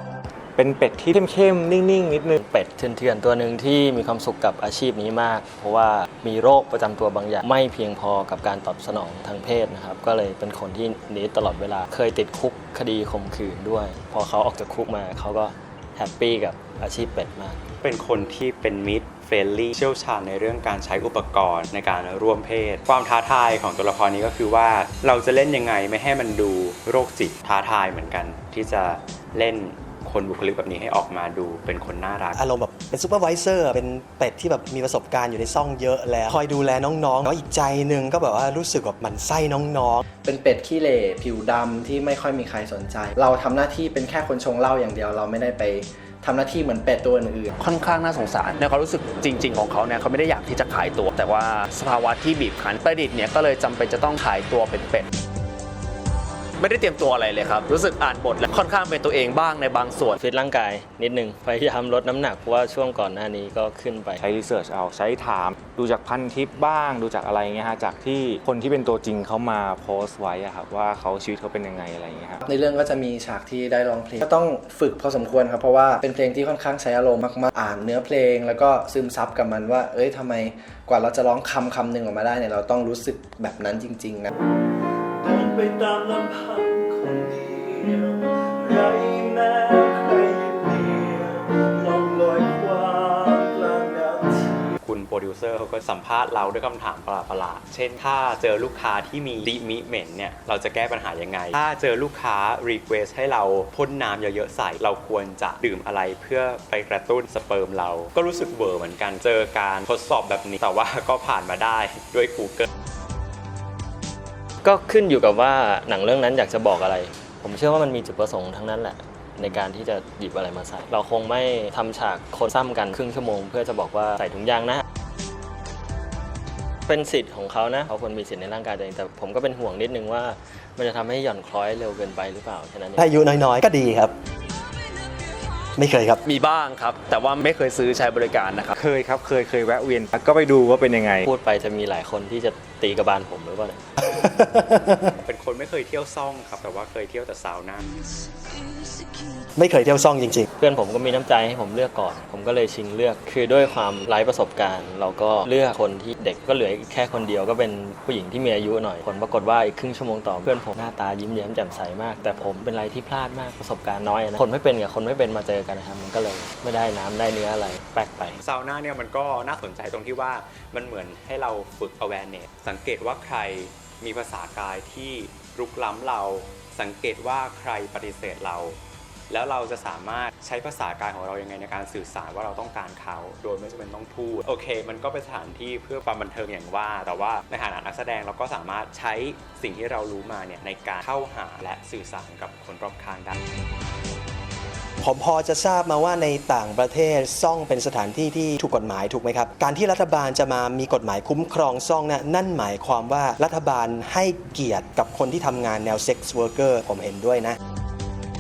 เป็นเป็ดที่เข้มๆนิ่งๆ นิดนึง เป็ดเถื่อนๆตัวหนึ่งที่มีความสุขกับอาชีพนี้มาก เพราะว่ามีโรคประจำตัวบางอย่างไม่เพียงพอกับการตอบสนองทางเพศนะครับ ก็เลยเป็นคนที่หนีตลอดเวลาเคยติดคุกคดีข่มขืนด้วย พอเขาออกจากคุกมาเขาก็แฮปปี้กับอาชีพเป็ดมาก เป็นคนที่เป็นมิตรเฟรนลี่เชี่ยวชาญในเรื่องการใช้อุปกรณ์ในการร่วมเพศ ความท้าทายของตัวละครนี้ก็คือว่า เราจะเล่นยังไงไม่ให้มันดูโรคจิตท้าทายเหมือนกัน ที่จะเล่น คนบุคลิกแบบนี้ให้ออกมาดูเป็นคนน่ารัก อารมณ์แบบเป็นซูเปอร์วิเซอร์เป็นเป็ดที่แบบมีประสบการณ์อยู่ในซ่องเยอะแล้ว คอยดูแลน้องๆแล้วอีกใจหนึ่งก็แบบว่ารู้สึกแบบหมันไส้น้องๆเป็นเป็ดขี้เหร่ผิวดำที่ไม่ค่อยมีใครสนใจ เราทำหน้าที่เป็นแค่คนชงเหล้าอย่างเดียว เราไม่ได้ไปทำหน้าที่เหมือนเป็ดตัวอื่นค่อนข้างน่าสงสารในความรู้สึกจริง ๆ ของเขาเนี่ยเขาไม่ได้อยากที่จะขายตัว แต่ว่าสภาวะที่บีบคั้นประดิษฐ์เนี่ยก็เลยจำเป็นจะต้องขายตัวเป็นเป็ด ไม่ได้เตรียมตัวอะไรเลยครับ รู้สึกอ่านบทแล้วค่อนข้างเป็นตัวเองบ้างในบางส่วน ฟิตร่างกายนิดนึง พยายามลดน้ำหนักเพราะว่าช่วงก่อนหน้านี้ก็ขึ้นไป ใช้รีเสิร์ชเอาใช้ถาม ดูจากพันทิปบ้าง ดูจากอะไรเงี้ยฮะจากที่คนที่เป็นตัวจริงเขามาโพสต์ไว้อะครับว่าเขาชีวิตเขาเป็นยังไงอะไรเงี้ยครับๆในเรื่องก็จะมีฉากที่ได้ร้องเพลงก็ต้องฝึกพอสมควรครับเพราะว่าเป็นเพลงที่ค่อนข้างใช้อารมณ์มากๆอ่านเนื้อเพลง แล้วก็ซึมซับกับมันว่า เอ้ยทำไมกว่าเราจะร้องคำคำหนึ่งออกมาได้เนี่ยเราต้องรู้สึกแบบนั้นจริง ๆ นะ เดินไปตามลำพังคนเดียวไรแม้ใครเปลี่ยนลองลอยความกลางน้ำชีคุณโปรดิวเซอร์เขาก็สัมภาษณ์เราด้วยคำถามประหลาดๆ เช่น ถ้าเจอลูกค้าที่มีดิมิเหม็นเนี่ย เราจะแก้ปัญหายังไง ถ้าเจอลูกค้ารีเควสให้เราพ่นน้ำเยอะๆใส่ เราควรจะดื่มอะไรเพื่อไปกระตุ้นสเปิร์มเรา ก็รู้สึกเวอร์เหมือนกัน เจอการทดสอบแบบนี้ แต่ว่าก็ผ่านมาได้ด้วย Google ก็ขึ้นอยู่กับว่าหนังเรื่องนั้นอยากจะบอกอะไร ผมเชื่อว่ามันมีจุดประสงค์ทั้งนั้นแหละ ในการที่จะหยิบอะไรมาใส่ เราคงไม่ทำฉากคนซ้ำกันครึ่งชั่วโมง เพื่อจะบอกว่าใส่ถุงยางนะ เป็นสิทธิ์ของเขานะเขาควรมีสิทธิ์ในร่างกายตัวเองแต่ผมก็เป็นห่วงนิดนึงว่า มันจะทำให้หย่อนคล้อยเร็วเกินไปหรือเปล่าแค่นั้นเองถ้าอายุน้อยๆ ก็ดีครับ ไม่เคยครับ มีบ้างครับ แต่ว่าไม่เคยซื้อใช้บริการนะครับ เคยครับ เคยเคยแวะเวียนก็ไปดูว่าเป็นยังไง พูดไปจะมีหลายคนที่จะตีกระบาลผมหรือเปล่าเนี่ย เป็นคนไม่เคยเที่ยวซ่องครับแต่ว่าเคยเที่ยวแต่ซาวน่าไม่เคยเที่ยวซ่องจริง เพื่อนผมก็มีน้ำใจให้ผมเลือกก่อน ผมก็เลยชิงเลือก คือด้วยความไร้ประสบการณ์ เราก็เลือกคนที่เด็กก็เหลือแค่คนเดียวก็เป็นผู้หญิงที่มีอายุหน่อย ผลปรากฏว่าอีกครึ่งชั่วโมงต่อเพื่อนผมหน้าตายิ้มแย้มแจ่มใสมาก แต่ผมเป็นอะไรที่พลาดมากประสบการณ์น้อยนะคนไม่เป็นกับคนไม่เป็นมาเจอกันนะครับมันก็เลยไม่ได้น้ำได้เนื้ออะไรแปลกไปซาวน่าเนี่ยมันก็น่าสนใจตรงที่ว่ามันเหมือนให้เราฝึก awareness สังเกตว่าใคร มีภาษากายที่รุกล้ำเราสังเกตว่าใครปฏิเสธเรา แล้วเราจะสามารถใช้ภาษากายของเรายังไงในการสื่อสารว่าเราต้องการเขา โดยไม่จำเป็นต้องพูดโอเค มันก็เป็นสถานที่เพื่อความบันเทิงอย่างว่า แต่ว่าในฐานะนักแสดงเราก็สามารถใช้สิ่งที่เรารู้มาเนี่ยในการเข้าหาและสื่อสารกับคนรอบข้างได้ ผมพอจะทราบมาว่าในต่างประเทศซ่องเป็นสถานที่ที่ถูกกฎหมายถูกไหมครับ การที่รัฐบาลจะมามีกฎหมายคุ้มครองซ่องนะนั่นหมายความว่ารัฐบาลให้เกียรติกับคนที่ทำงานแนวเซ็กซ์เวิร์กเกอร์ผมเห็นด้วยนะ